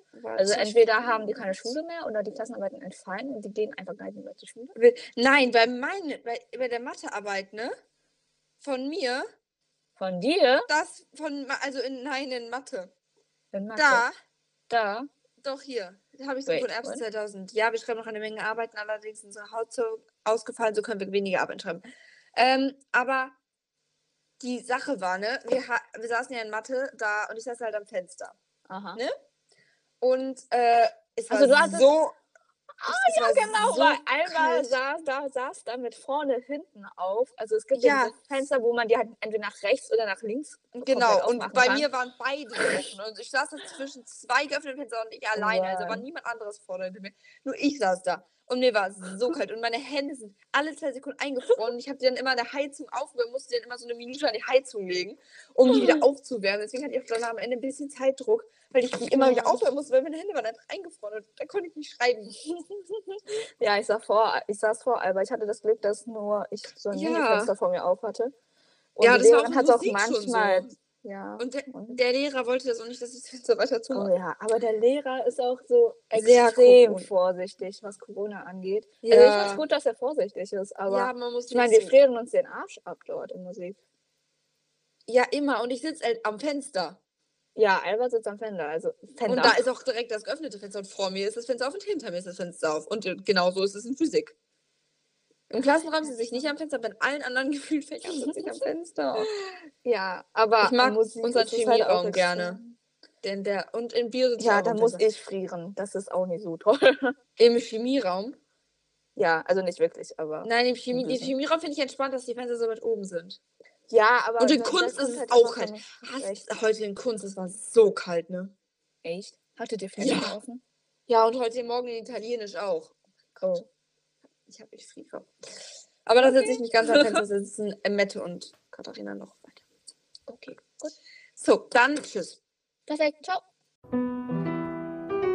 Also entweder haben die keine Schule mehr oder die Klassenarbeiten entfallen und die gehen einfach gar nicht mehr zur Schule. Will- Nein, bei meine, bei, bei der Mathearbeit, ne? Von mir, Von dir, das von, Ma- also in, nein, in Mathe. in Mathe, Da, da, doch hier. Da habe ich so Wait, von Erbsen what? 2000. Ja, wir schreiben noch eine Menge Arbeiten, allerdings ist unsere Haut so ausgefallen, so können wir weniger Arbeiten schreiben. Ähm, aber die Sache war, ne? Wir, ha- wir saßen ja in Mathe da und ich saß halt am Fenster. aha. Ne? Und äh, es war Also du hattest- so. Ah, Ja, genau, so weil einmal kalt. saß, da, saß da mit vorne, hinten auf. Also es gibt ja Ja. dieses Fenster, wo man die halt entweder nach rechts oder nach links komplett Genau, und aufmachen bei kann. mir waren beide offen. Und ich saß da zwischen zwei geöffneten Fenstern und ich alleine. Also war Mann. niemand anderes vorne hinter mir. Nur ich saß da. Und mir war so kalt. Und meine Hände sind alle zwei Sekunden eingefroren. Und ich habe die dann immer an der Heizung aufgewärmt, musste die dann immer so eine Minute an die Heizung legen, um die wieder aufzuwärmen. Deswegen hatte ich auch dann am Ende ein bisschen Zeitdruck, weil ich die immer wieder Ja. aufwärmen musste, weil meine Hände waren einfach eingefroren. Und da konnte ich nicht schreiben. Ja, ich, sah vor, ich saß vor Alba. Ich hatte das Glück, dass nur ich so ein Ja. Minifenster vor mir auf hatte. Und Ja, die das war auch Lehrerin in hat's auch Musik schon so. manchmal. Ja. Und der, Und- der Lehrer wollte das auch nicht, dass ich das Fenster weiter Oh zumache. ja, aber der Lehrer ist auch so Sehr extrem Corona- vorsichtig, was Corona angeht. Ja. Also ich find's gut, dass er vorsichtig ist, aber ja, man muss ich meine, wir trotzdem- frieren uns den Arsch ab dort in Musik. Ja, immer. Und ich sitze halt am Fenster. Ja, Alba sitzt am Fender, also Fender. Und da ist auch direkt das geöffnete Fenster. Und vor mir ist das Fenster auf und hinter mir ist das Fenster auf. Und äh, genau so ist es in Physik. Im Klassenraum sitze ich nicht am Fenster, bei allen anderen gefühlt Fächern sitze ich am Fenster. Ja, aber Ich mag unseren ist es halt auch Chemieraum extrem. gerne. Denn der, und in Bio sitze ich Ja, auch da am muss Fenster. ich frieren. Das ist auch nicht so toll. Im Chemieraum? ja, also nicht wirklich, aber. Nein, im Chemie, im Bisschen. Chemieraum finde ich entspannt, dass die Fenster so weit oben sind. Ja, aber. Und in das- Kunst das ist es kommt auch immer halt- vom- Hast, Echt? heute in Kunst, es war so kalt, ne? Echt? Hattet ihr Fenster Ja. offen? Ja, und heute Morgen in Italienisch auch. Oh. Ich habe ich friere. Aber da sitze Okay. ich nicht ganz am Fenster, da sitzen äh, Mette und Katharina noch weiter. Okay, gut. So, dann tschüss. Perfekt, ciao.